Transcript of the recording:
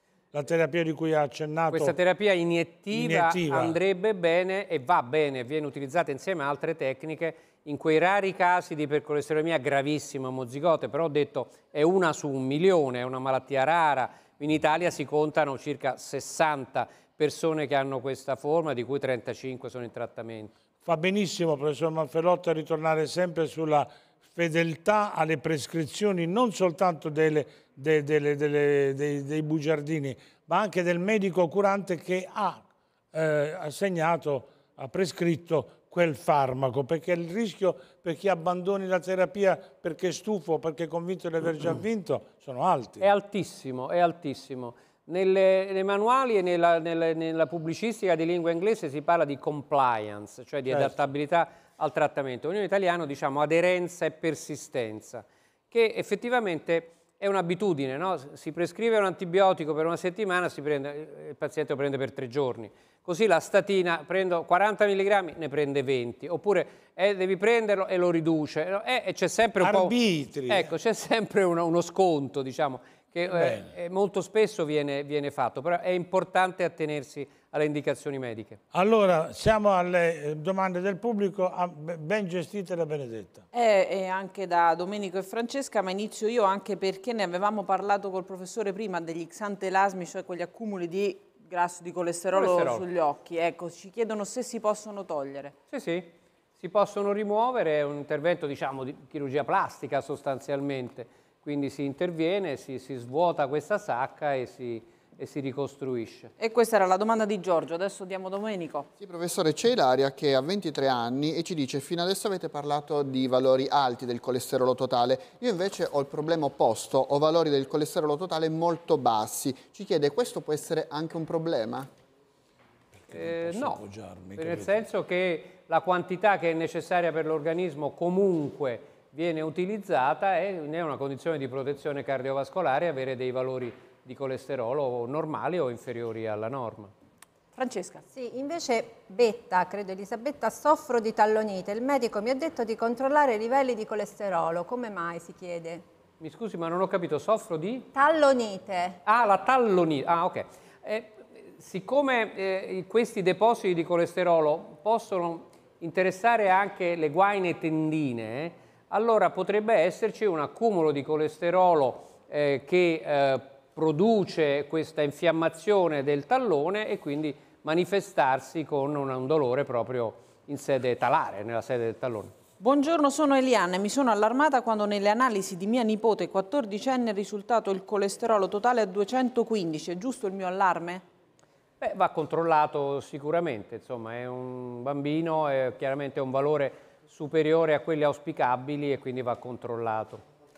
La terapia di cui ha accennato. Questa terapia iniettiva, Iniettiva. andrebbe bene e va bene, viene utilizzata insieme a altre tecniche in quei rari casi di ipercolesterolemia gravissima omozigote, però ho detto è una su un milione, è una malattia rara. In Italia si contano circa 60 persone che hanno questa forma, di cui 35 sono in trattamento. Fa benissimo, professor Manfellotto, a ritornare sempre sulla fedeltà alle prescrizioni non soltanto delle- de- delle- delle- dei, dei bugiardini, ma anche del medico curante che ha eh, assegnato, ha prescritto quel farmaco, perché il rischio per chi abbandoni la terapia perché è stufo, perché è convinto di aver già vinto, sono alti. È altissimo, è altissimo. Nelle- nei manuali e nella, nella- nella pubblicistica di lingua inglese si parla di compliance, cioè di Certo. adattabilità al trattamento. In italiano diciamo aderenza e persistenza, che effettivamente è un'abitudine, no? si prescrive un antibiotico per una settimana, prende- il paziente lo prende per tre giorni. Così la statina, prendo 40 mg, ne prende 20, oppure eh, devi prenderlo e lo riduce. Eh, e c'è sempre un Arbitri. po'... Ecco, c'è sempre uno, uno sconto, diciamo, che eh, eh, molto spesso viene, viene fatto, però è importante attenersi alle indicazioni mediche. Allora, siamo alle eh, domande del pubblico, be- ben gestite da Benedetta. E, e anche da Domenico e Francesca, ma inizio io anche perché ne avevamo parlato col professore prima degli xantelasmi, cioè quegli accumuli di grasso di colesterolo, Colesterolo. sugli occhi. Ecco, ci chiedono se si possono togliere. Sì, sì, si possono rimuovere, è un intervento diciamo di chirurgia plastica sostanzialmente, quindi si interviene, si, si svuota questa sacca e si, e si ricostruisce. E questa era la domanda di Giorgio, adesso diamo Domenico. Sì, professore, c'è Ilaria che ha 23 anni e ci dice fino adesso avete parlato di valori alti del colesterolo totale, io invece ho il problema opposto, ho valori del colesterolo totale molto bassi. Ci chiede, questo può essere anche un problema? Eh, no, nel capito? senso che la quantità che è necessaria per l'organismo comunque viene utilizzata e ne è una condizione di protezione cardiovascolare avere dei valori di colesterolo normali o inferiori alla norma. Francesca. Sì, invece Betta, credo Elisabetta, soffro di tallonite. Il medico mi ha detto di controllare i livelli di colesterolo. Come mai si chiede? Mi scusi, ma non ho capito, soffro di? Tallonite. Ah, la tallonite. Ah, ok. Eh, siccome eh, questi depositi di colesterolo possono interessare anche le guaine tendine, allora potrebbe esserci un accumulo di colesterolo eh, che eh, produce questa infiammazione del tallone e quindi manifestarsi con un dolore proprio in sede talare, nella sede del tallone. Buongiorno, sono Eliana e mi sono allarmata quando nelle analisi di mia nipote 14enne è risultato il colesterolo totale a 215. È giusto il mio allarme? Beh, va controllato sicuramente, insomma è un bambino, è chiaramente un valore superiore a quelli auspicabili e quindi va controllato.